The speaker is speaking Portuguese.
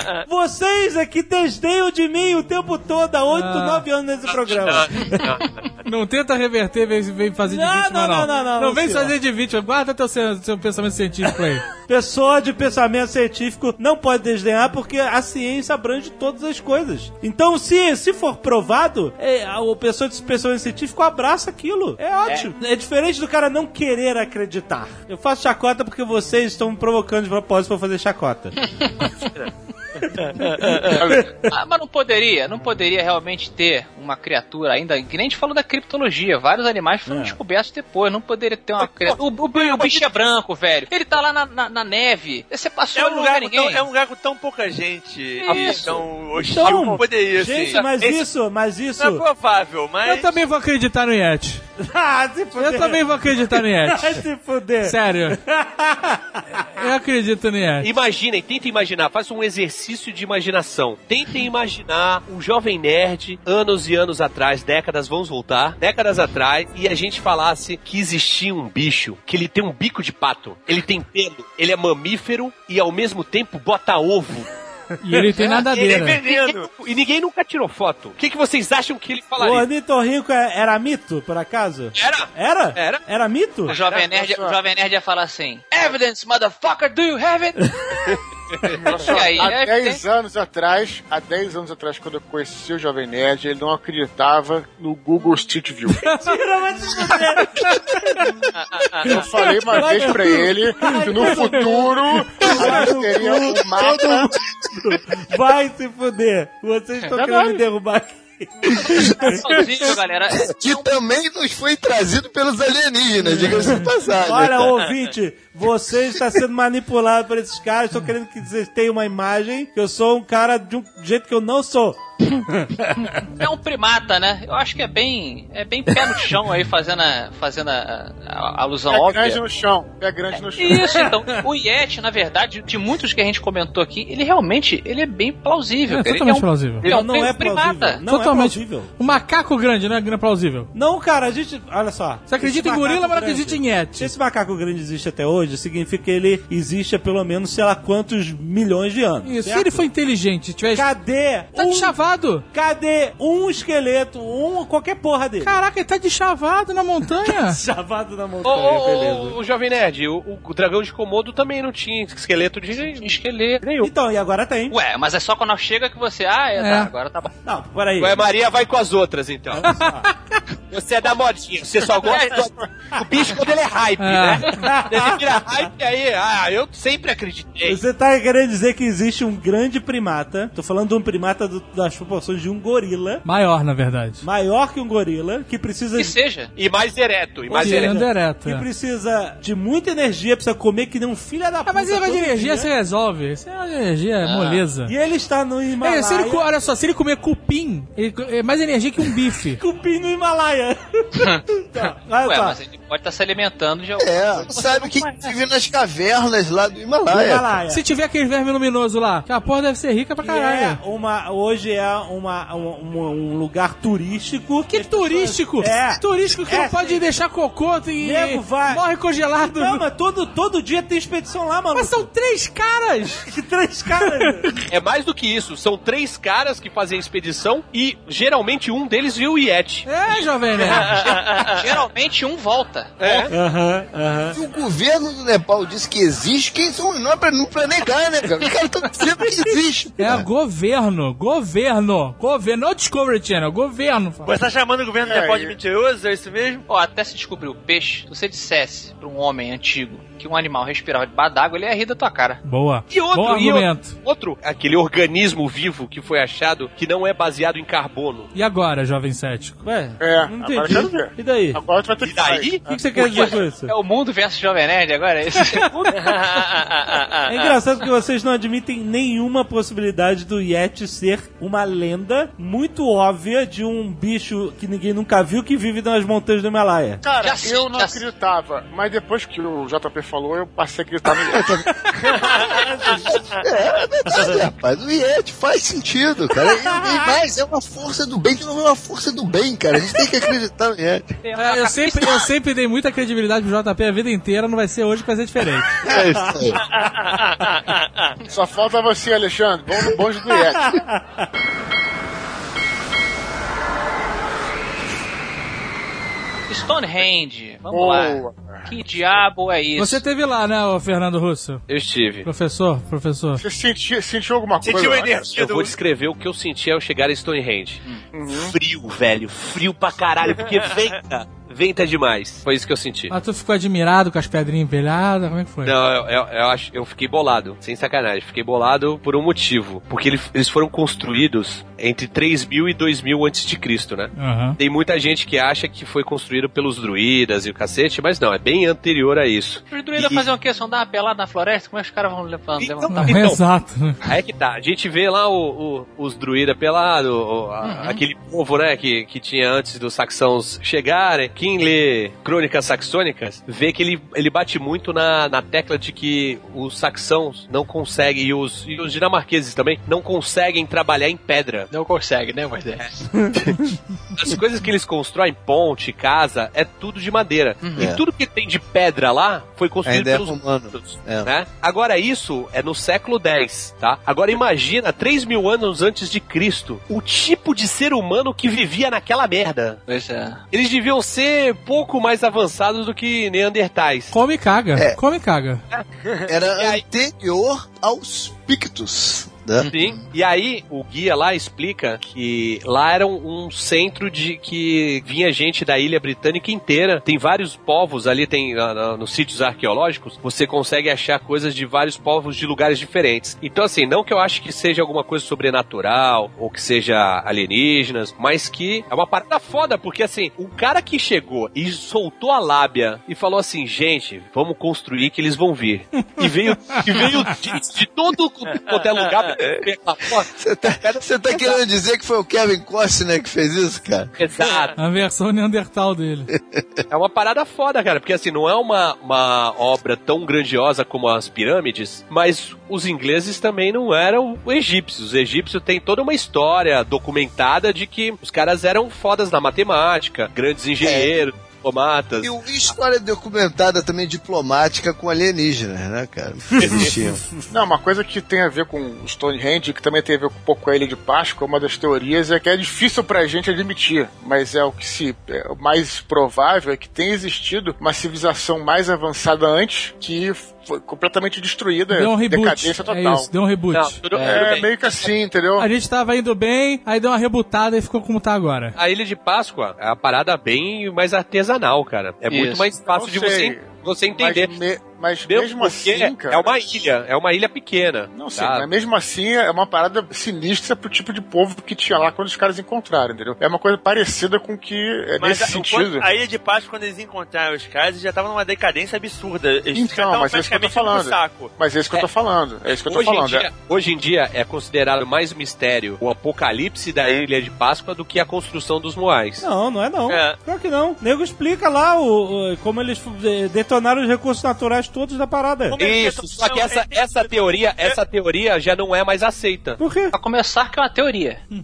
Vocês é que desdenham de mim o tempo todo, há 8, Ah. 9 anos nesse programa. Não tenta reverter, vem, vem fazer de Não, vítima, não. não, não, não, não, vem senhor. fazer de vítima, guarda teu, seu, seu pensamento científico aí. Pessoa de pensamento científico não pode desdenhar porque a ciência abrange todas as coisas. Então, se, se for provado, é, a o pessoa de pensamento científico abraça aquilo. É ótimo. É. diferente do cara não querer acreditar. Eu faço chacota porque vocês estão me provocando de propósito pra fazer chacota. Ah, mas não poderia, não poderia realmente ter uma criatura ainda, que nem a gente falou da criptologia, vários animais É. foram descobertos depois, não poderia ter uma criatura. O, o- o bicho é branco, velho. Ele tá lá na, na- na neve. Você passou É ele um, não vê lugar com tão, ninguém. é um lugar com tão pouca gente e Isso. tão hostil Então, como poderia, assim. Gente, mas Esse isso, mas isso. Não é provável, mas... Eu também vou acreditar no Yeti. Ah, se fuder. Eu também vou acreditar no Yeti. Vai se fuder. Sério. Eu acredito no Yeti. Imaginem, tentem imaginar, faça um exercício de imaginação. Tentem imaginar um jovem nerd, anos e anos atrás, décadas, vamos voltar, décadas atrás, e a gente falasse que existia um bicho, que ele tem um bico de pato, ele tem pelo, ele é mamífero e ao mesmo tempo bota ovo. é E ele tem nadadeira. veneno. E ninguém nunca tirou foto. O que, que vocês acham que ele O falaria? Anitorrinco é- era mito, por acaso? Era? Era? É. Era. Era mito? O jovem, nerd, o jovem nerd ia falar assim: Evidence, motherfucker, do you have it? e aí, há né, 10 tem- anos atrás, há 10 anos atrás, quando eu conheci o Jovem Nerd, ele não acreditava no Google Street View. Mentira, vai se fuder. Eu falei uma vez pra ele que no futuro nós teríamos um mapa. Vai se fuder. Vocês estão É querendo me derrubar aqui. sozinho, galera. É, Que também nos foi trazido pelos alienígenas, diga-se de passagem. Olha, cara. ouvinte, você está sendo manipulado por esses caras. Estou querendo que vocês tenham uma imagem que eu sou um cara de um jeito que eu não sou. É um primata, né? Eu acho que é bem, é bem pé no chão aí, fazendo a, fazendo a, a- a alusão Pé óbvia. grande no chão. Pé grande no chão. Isso, então, o Yeti, na verdade, de muitos que a gente comentou aqui, ele realmente, ele é bem plausível. É Ele totalmente um- plausível. Ele é um não é plausível. primata. Não Totalmente. é plausível. O macaco grande não é grande plausível. Não, cara, a gente. Olha só. Você acredita Esse em gorila, macaco mas não grande- acredita em Yeti. Se esse macaco grande existe até hoje, significa que ele existe há pelo menos, sei lá, quantos milhões de anos. Isso, se certo? ele for inteligente, tiver. Cadê Tá um... de chavado. Cadê um esqueleto, um qualquer porra dele? Caraca, ele tá de chavado na montanha. Chavado na Ô, montanha, ô, beleza. ô, ô, Jovem Nerd, o, o dragão de Komodo também não tinha esqueleto de Esqueleto. nenhum. Então, e agora tem. Ué, mas é só quando chega que você. Ah, é, É. Tá, agora tá bom. Não, peraí. Ué, Maria vai com as outras, então. Você é da modinha, você só gosta do, do bicho quando ele é hype, Ah. né? Ele vira hype aí, ah, eu sempre acreditei. Você tá querendo dizer que existe um grande primata, tô falando de um primata do- das proporções de um gorila, Maior, na verdade. maior que um gorila, que precisa Que de, seja. E mais ereto, e mais Que ereto. anda ereto, que é. precisa de muita energia, precisa comer que nem um filho da puta. Ah, mas ele vai de todo energia, dia. Ah. você resolve. Isso é uma energia, é moleza. E ele está no É, se ele, co- Himalaia. olha só, se ele comer cupim, ele co- é mais energia que um bife. Cupim no Himalaia, ideia. tá, vai, Ué, tá. mas ele pode estar se alimentando de alguma É, sabe que vive nas cavernas lá do Himalaia. Himalaia. Se tiver aquele verme luminoso lá, que a porra deve ser rica pra Que é caralho. uma, hoje é uma, um, um- um lugar turístico. Que turístico! É. Turístico que É, não pode sim. deixar cocô e Nego vai- morre congelado. Não, mas todo, todo dia tem expedição lá, mano. Mas são três caras! que três caras. É mais do que isso. São três caras que fazem a expedição e geralmente um deles viu o Yeti. É, jovem nerd. coisa. Geralmente um volta. É. É. Aham, aham. Se o governo do Nepal disse que existe, quem somos nós pra não planejar, né, cara? Os caras estão dizendo que existe. É governo, governo, governo. Não Discovery Channel, governo. Você tá chamando o governo do É, Nepal de e- mentiroso? É isso mesmo? Ó, até se descobrir o peixe, se você dissesse pra um homem antigo que um animal respirava debaixo d'água, ele ia rir da tua cara. Boa. E outro, Bom e argumento. outro, outro, aquele organismo vivo que foi achado que não é baseado em carbono. E agora, jovem cético? Ué, É, não agora eu quero entendi. ver. E daí? O Agora tu vai ter E que daí? que, que você quer dizer com isso? É o mundo versus Jovem Nerd agora? É isso? É engraçado que vocês não admitem nenhuma possibilidade do Yeti ser uma lenda muito óbvia de um bicho que ninguém nunca viu que vive nas montanhas do Himalaia. Cara, Já sei, eu não já sei. acreditava, mas depois que o JP falou, eu passei a acreditar no Yeti. É, é verdade, rapaz. O Yeti faz sentido, cara. E e mais, é uma força do bem, de novo é uma força do bem, cara. A gente tem que acreditar né? no Yeti. É, eu, sempre, eu sempre dei muita credibilidade pro JP a vida inteira, não vai ser hoje que vai ser diferente. É isso aí. Só falta você, Alexandre. Bom no bonde do Yeti. Stonehenge. Vamos Boa. lá. Que diabo é isso? Você teve lá, né, ô Fernando Russo? Eu estive. Professor, professor. Você sentiu, sentiu alguma coisa? Sentiu a né? energia Eu do. Hum. vou descrever o que eu senti ao chegar em Stonehenge. Frio, velho. Frio pra caralho, porque venta. Venta demais. Foi isso que eu senti. Mas tu ficou admirado com as pedrinhas empelhadas? Como é que foi? Não, eu, eu, eu acho, eu fiquei bolado, sem sacanagem. Fiquei bolado por um motivo. Porque ele- eles foram construídos entre 3000 e 2000 antes de Cristo, né? Aham. Tem muita gente que acha que foi construído pelos druidas e o cacete, mas não, é bem anterior a isso. Os druidas E- fazem o quê? Só andar uma pelada na floresta? Como é que os caras vão levando? Então- levantar? Não, Então- Exato. né? Aí é que tá, a gente vê lá o- o- os druidas pelados, aquele povo, né, que, que tinha antes dos saxãos chegarem. Quem lê crônicas saxônicas vê que ele, ele bate muito na, na tecla de que os saxãos não conseguem, e os, e os dinamarqueses também, não conseguem trabalhar em pedra. Não consegue, né, Moisés? As coisas que eles constroem, ponte, casa, é tudo de madeira. É. E tudo que tem de pedra lá foi construído Ainda é pelos romano. Santos, É. né? Agora, isso é no século X, tá? Agora, imagina, 3 mil anos antes de Cristo, o tipo de ser humano que vivia naquela merda. Pois é. Eles deviam ser pouco mais avançados do que Neandertais. Come e caga. É. Come e caga. Era anterior aos Pictus. Né? Sim. E aí, o guia lá explica que lá era um, um centro de que vinha gente da ilha britânica inteira. Tem vários povos ali, tem ah, ah, nos sítios arqueológicos, você consegue achar coisas de vários povos de lugares diferentes. Então, assim, não que eu ache que seja alguma coisa sobrenatural ou que seja alienígenas, mas que é uma parada foda, porque assim, o cara que chegou e soltou a lábia e falou assim, gente, vamos construir que eles vão vir. E veio, e veio de, de todo quanto é lugar. pra- Você tá, você tá querendo dizer que foi o Kevin Costner né, que fez isso, cara? Exato. A versão Neandertal dele. É uma parada foda, cara, porque assim, não é uma, uma obra tão grandiosa como as pirâmides, mas os ingleses também não eram egípcios. Os egípcios têm toda uma história documentada de que os caras eram fodas na matemática, grandes engenheiros, diplomatas. E o- e história documentada também diplomática com alienígenas, né, cara? Existia. Não, uma coisa que tem a ver com o Stonehenge, que também tem a ver com um pouco com a Ilha de Páscoa, uma das teorias é que é difícil pra gente admitir, mas é o que se é o mais provável é que tenha existido uma civilização mais avançada antes que foi completamente destruída, Deu um reboot. decadência É total. isso, deu um reboot. Não, tudo- tudo É, bem. meio que assim, entendeu? A gente tava indo bem, aí deu uma rebutada e ficou como tá agora. A Ilha de Páscoa é uma parada bem mais artesanal, cara. É muito Isso. mais fácil Eu de sei. você, você entender. Mas, me- mas Mas Mesmo, mesmo, porque assim, cara. é uma ilha, é uma ilha pequena. Não sei, tá? mas mesmo assim é uma parada sinistra pro tipo de povo que tinha lá quando os caras encontraram, entendeu? É uma coisa parecida com que é Mas nesse a, sentido. quando- a Ilha de Páscoa, quando eles encontraram os caras, eles já estavam numa decadência absurda. Eles Então, já estavam mas é isso que eu tô praticamente indo pro falando. saco. Mas é isso que eu tô falando. É isso que eu tô Hoje em, falando. dia, hoje em dia é considerado mais mistério o apocalipse da Ilha de Páscoa do que a construção dos Moais. Não, não é não. É. Claro que não. O nego explica lá o, o- como eles eh, detonaram os recursos naturais todos da parada. Como é que Isso, essa só que opção- essa, essa teoria, essa teoria já não é mais aceita. Por quê? Pra começar, que é uma teoria.